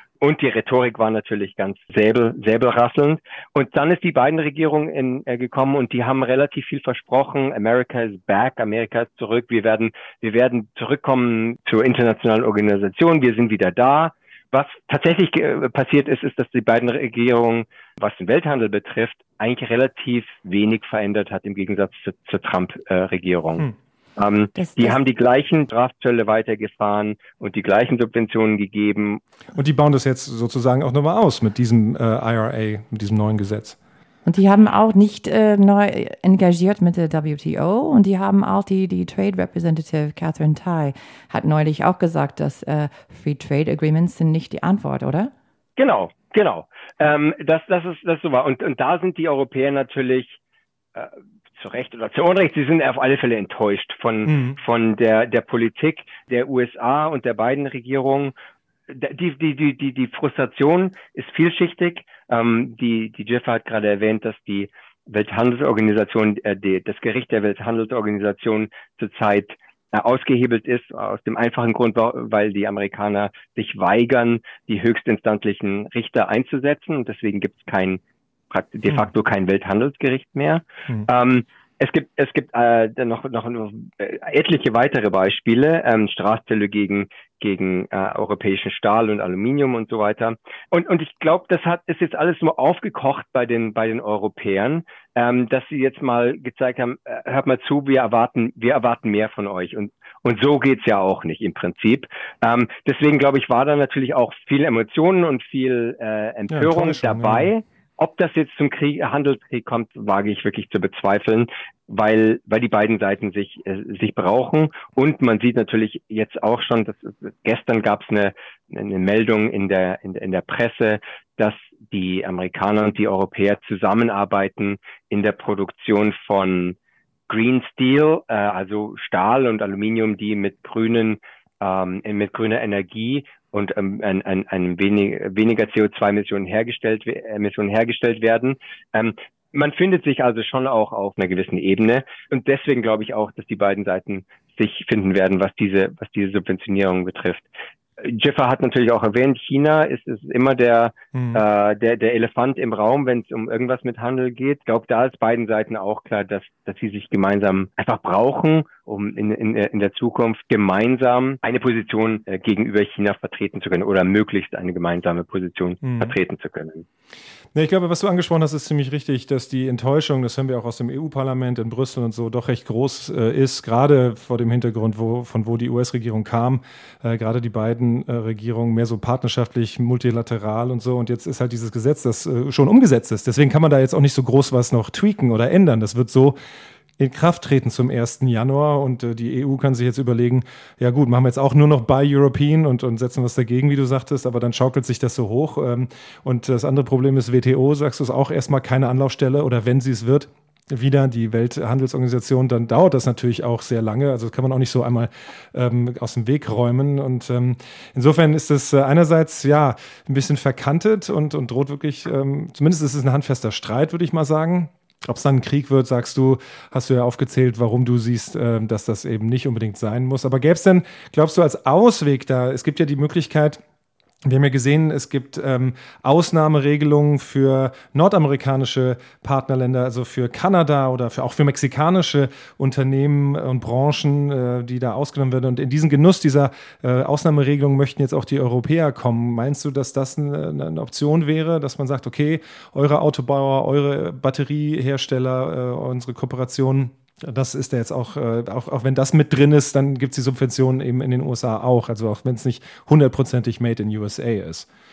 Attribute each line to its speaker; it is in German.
Speaker 1: Und die Rhetorik war natürlich ganz säbel, säbelrasselnd. Und dann ist die beiden Regierung in, äh, gekommen und die haben relativ viel versprochen. America is back, Amerika ist zurück. Wir werden, wir werden zurückkommen zur internationalen Organisation. Wir sind wieder da. Was tatsächlich äh, passiert ist, ist, dass die beiden Regierungen, was den Welthandel betrifft, eigentlich relativ wenig verändert hat im Gegensatz zu, zur Trump-Regierung. Hm. Ähm, das, die das haben die gleichen Strafzölle weitergefahren und die gleichen Subventionen gegeben.
Speaker 2: Und die bauen das jetzt sozusagen auch nochmal aus mit diesem äh, IRA, mit diesem neuen Gesetz.
Speaker 3: Und die haben auch nicht äh, neu engagiert mit der WTO und die haben auch die, die Trade Representative Catherine Tai hat neulich auch gesagt, dass äh, Free Trade Agreements sind nicht die Antwort, oder?
Speaker 1: Genau, genau. Ähm, das, das ist das so war. Und, und da sind die Europäer natürlich äh, zu Recht oder zu Unrecht, sie sind auf alle Fälle enttäuscht von, mhm. von der, der Politik der USA und der beiden Regierungen die, die, die, die, die Frustration ist vielschichtig. Ähm, die, die Jeff hat gerade erwähnt, dass die Welthandelsorganisation, äh, die, das Gericht der Welthandelsorganisation zurzeit äh, ausgehebelt ist, aus dem einfachen Grund, weil die Amerikaner sich weigern, die höchstinstanzlichen Richter einzusetzen. Und deswegen gibt es kein, de hm. facto kein Welthandelsgericht mehr. Mhm. Ähm, es gibt, es gibt äh, noch, noch, noch äh, etliche weitere Beispiele, ähm, Strafzölle gegen, gegen äh, europäischen Stahl und Aluminium und so weiter. Und, und ich glaube, das hat, ist jetzt alles nur aufgekocht bei den, bei den Europäern, ähm, dass sie jetzt mal gezeigt haben, äh, hört mal zu, wir erwarten, wir erwarten mehr von euch. Und, und so geht's ja auch nicht im Prinzip. Ähm, deswegen glaube ich, war da natürlich auch viel Emotionen und viel äh, Empörung ja, dabei. Ja. Ob das jetzt zum Krieg, Handelskrieg kommt, wage ich wirklich zu bezweifeln, weil, weil die beiden Seiten sich, äh, sich brauchen. Und man sieht natürlich jetzt auch schon, dass gestern gab es eine, eine Meldung in der, in, in der Presse, dass die Amerikaner und die Europäer zusammenarbeiten in der Produktion von Green Steel, äh, also Stahl und Aluminium, die mit grünen ähm, mit grüner Energie und ähm, ein, ein, ein wenig, weniger CO2-Emissionen hergestellt, Emissionen hergestellt werden. Ähm, man findet sich also schon auch auf einer gewissen Ebene und deswegen glaube ich auch, dass die beiden Seiten sich finden werden, was diese, was diese Subventionierung betrifft. Jiffer hat natürlich auch erwähnt, China ist, ist immer der, mhm. äh, der, der Elefant im Raum, wenn es um irgendwas mit Handel geht. Ich glaube, da ist beiden Seiten auch klar, dass, dass sie sich gemeinsam einfach brauchen, um in, in, in der Zukunft gemeinsam eine Position äh, gegenüber China vertreten zu können oder möglichst eine gemeinsame Position mhm. vertreten zu können.
Speaker 2: Ja, ich glaube, was du angesprochen hast, ist ziemlich richtig, dass die Enttäuschung, das hören wir auch aus dem EU-Parlament in Brüssel und so, doch recht groß äh, ist, gerade vor dem Hintergrund, wo, von wo die US-Regierung kam, äh, gerade die beiden äh, Regierungen mehr so partnerschaftlich, multilateral und so. Und jetzt ist halt dieses Gesetz, das äh, schon umgesetzt ist. Deswegen kann man da jetzt auch nicht so groß was noch tweaken oder ändern. Das wird so in Kraft treten zum 1. Januar und äh, die EU kann sich jetzt überlegen, ja gut, machen wir jetzt auch nur noch Buy European und, und setzen was dagegen, wie du sagtest, aber dann schaukelt sich das so hoch. Ähm, und das andere Problem ist WTO, sagst du es auch erstmal keine Anlaufstelle oder wenn sie es wird, wieder die Welthandelsorganisation, dann dauert das natürlich auch sehr lange. Also das kann man auch nicht so einmal ähm, aus dem Weg räumen. Und ähm, insofern ist es äh, einerseits ja ein bisschen verkantet und, und droht wirklich, ähm, zumindest ist es ein handfester Streit, würde ich mal sagen. Ob es dann ein Krieg wird, sagst du, hast du ja aufgezählt, warum du siehst, äh, dass das eben nicht unbedingt sein muss. Aber gäbe es denn, glaubst du, als Ausweg da, es gibt ja die Möglichkeit, wir haben ja gesehen, es gibt ähm, Ausnahmeregelungen für nordamerikanische Partnerländer, also für Kanada oder für, auch für mexikanische Unternehmen und Branchen, äh, die da ausgenommen werden. Und in diesen Genuss dieser äh, Ausnahmeregelung möchten jetzt auch die Europäer kommen. Meinst du, dass das eine, eine Option wäre, dass man sagt, okay, eure Autobauer, eure Batteriehersteller, äh, unsere Kooperationen, Das ist ja jetzt auch, äh, auch, auch wenn das mit drin ist, dann gibt es die Subventionen eben in den USA auch. Also auch wenn es nicht hundertprozentig made in USA ist.